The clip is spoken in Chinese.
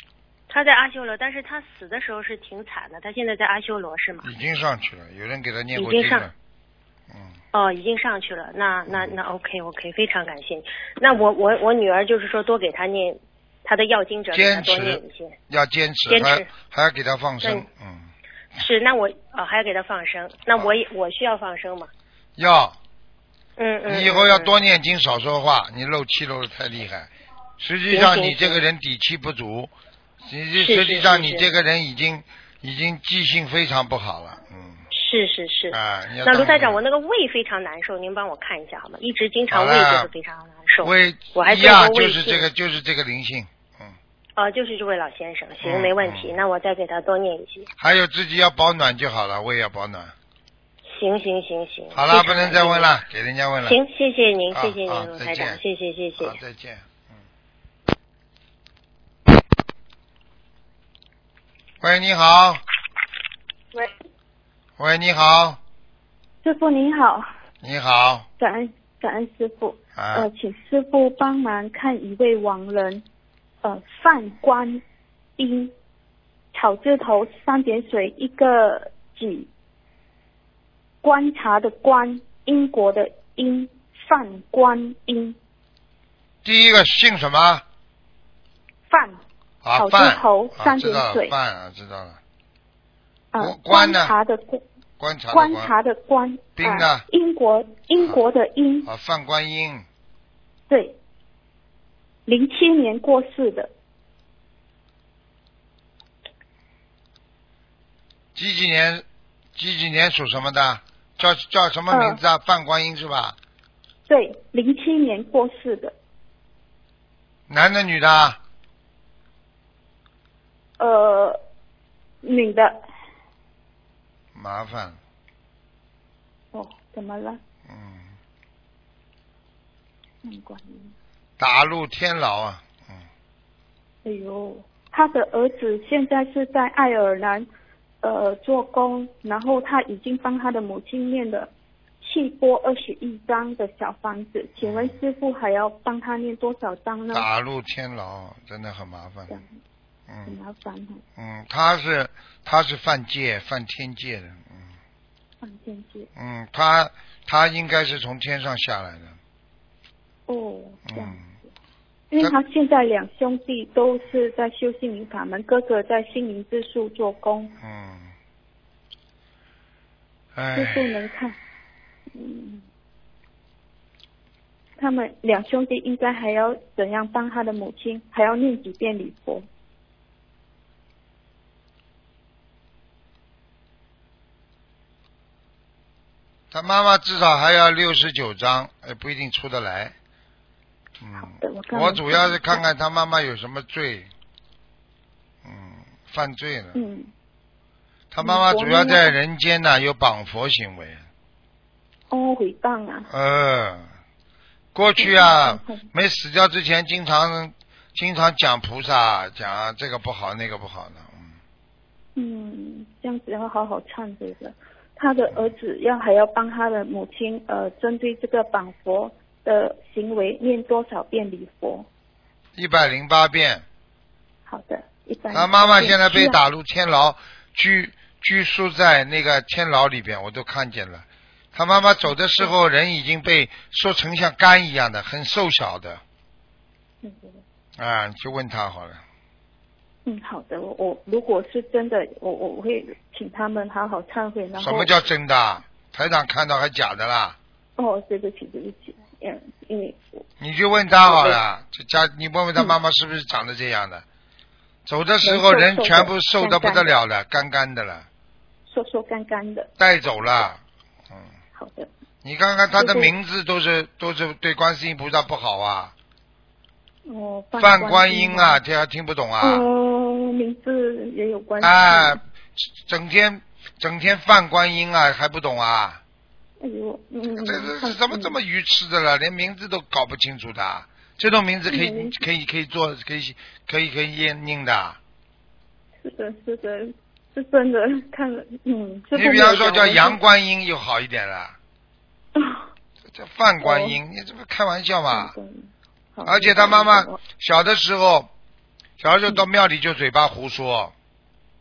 他在阿修罗，但是他死的时候是挺惨的，他现在在阿修罗是吗？已经上去了，有人给他念已过经经上了，嗯，哦，已经上去了，那那那 OK OK，非常感谢你。那我我我女儿就是说多给她念她的要经者，给她坚多持念一些。要坚持，坚持还还要给他放那生你，嗯，是，那我哦还要给她放生，那我也我需要放生吗？要嗯嗯。你以后要嗯多念经，少说话，你漏气漏的太厉害。实际上行你行这个人底气不足，实际是实是际上是你是这个人已经已经记性非常不好了，嗯是是是。啊，你要那当卢台长，心我那个胃非常难受，您帮我看一下好吗？一直经常好啊胃就啦是非常难受。为我还一对过样胃就是镜这个就是这个灵性，嗯，哦，就是这位老先生，行，嗯没问题。嗯那我再给他多念一些。还有自己要保暖就好了，胃要保暖。行行行行。好了，非常不能感再谢问您。了，给人家问了。行，谢谢您，啊谢谢啊您，卢再台长见，谢谢谢谢好。，再见。嗯。喂，你好。喂，喂，你好，师傅您好，你好，感恩感恩师傅，啊，呃，请师傅帮忙看一位亡人，呃，范观音，草字头三点水一个几，观察的观，英国的英，范观音，第一个姓什么？范啊，草字范，头啊，三知道了，点水范，啊，知道了，呃，观观呢察的观，观察的观观，察的观，兵啊呢英国英国的英，啊，范观音，对，零七年过世的。几几年，几几年属什么的？叫叫什么嗯名字啊？范观音是吧？对，零七年过世的，男的女的啊？呃，女的。麻烦，哦，怎么了？嗯，嗯，管你。打入天牢啊，嗯，哎呦，他的儿子现在是在爱尔兰，呃，做工，然后他已经帮他的母亲念了气波二十一章的小房子，请问师傅还要帮他念多少章呢？打入天牢真的很麻烦这，样很嗯麻烦哦，嗯，他是他是犯戒犯天界的，嗯放进去嗯，他他应该是从天上下来的，哦，这样。嗯因为他他现在两兄弟都是在修心灵法门，哥哥在心灵之树做工，嗯，师傅哎，能看，嗯，他们两兄弟应该还要怎样帮他的母亲，还要念几遍礼佛？他妈妈至少还要六十九章，也不一定出得来，嗯，对我刚我主要是看看他妈妈有什么罪，嗯，犯罪了。嗯，他妈妈主要在人间呢、有绑佛行为。哦，毁谤啊，呃，过去啊嗯嗯，没死掉之前，经常经常讲菩萨，讲这个不好那个不好的。嗯，嗯，这样子要好好忏悔的。他的儿子要还要帮他的母亲，呃，针对这个绑佛的行为念多少遍礼佛？一百零八遍。好的，一般。他妈妈现在被需要打入天牢，拘拘束在那个天牢里边，我都看见了。他妈妈走的时候，人已经被说成像干一样的，很瘦小的嗯啊。你去问他好了。嗯，好的，我我如果是真的，我我我会请他们好好忏悔，然什后么叫真的啊？台长看到还假的啦？哦，对不起对不起，嗯，因为我你去问嗯他好了，这家你问问他妈妈是不是长得这样的？走的时候人人瘦瘦的全部瘦的不得了了，干干的了，瘦瘦干干的，带走了。嗯，好的，你看看他的就是名字都是都是对观世音菩萨不好啊，哦，犯观音啊，，这还听不懂啊？哦，名字也有关系，啊，整天整天犯观音啊，还不懂啊？哎呦，嗯，这这这怎么这么愚痴的了？连名字都搞不清楚的，这种名字可以嗯可以可以做可以可以可以念念的。啊是的是的是真的看了，嗯，你比方说叫杨观音就好一点了，这范观音，你这不开玩笑嘛？，嗯而且他妈妈小的时候，小的时候到庙里就嘴巴胡说，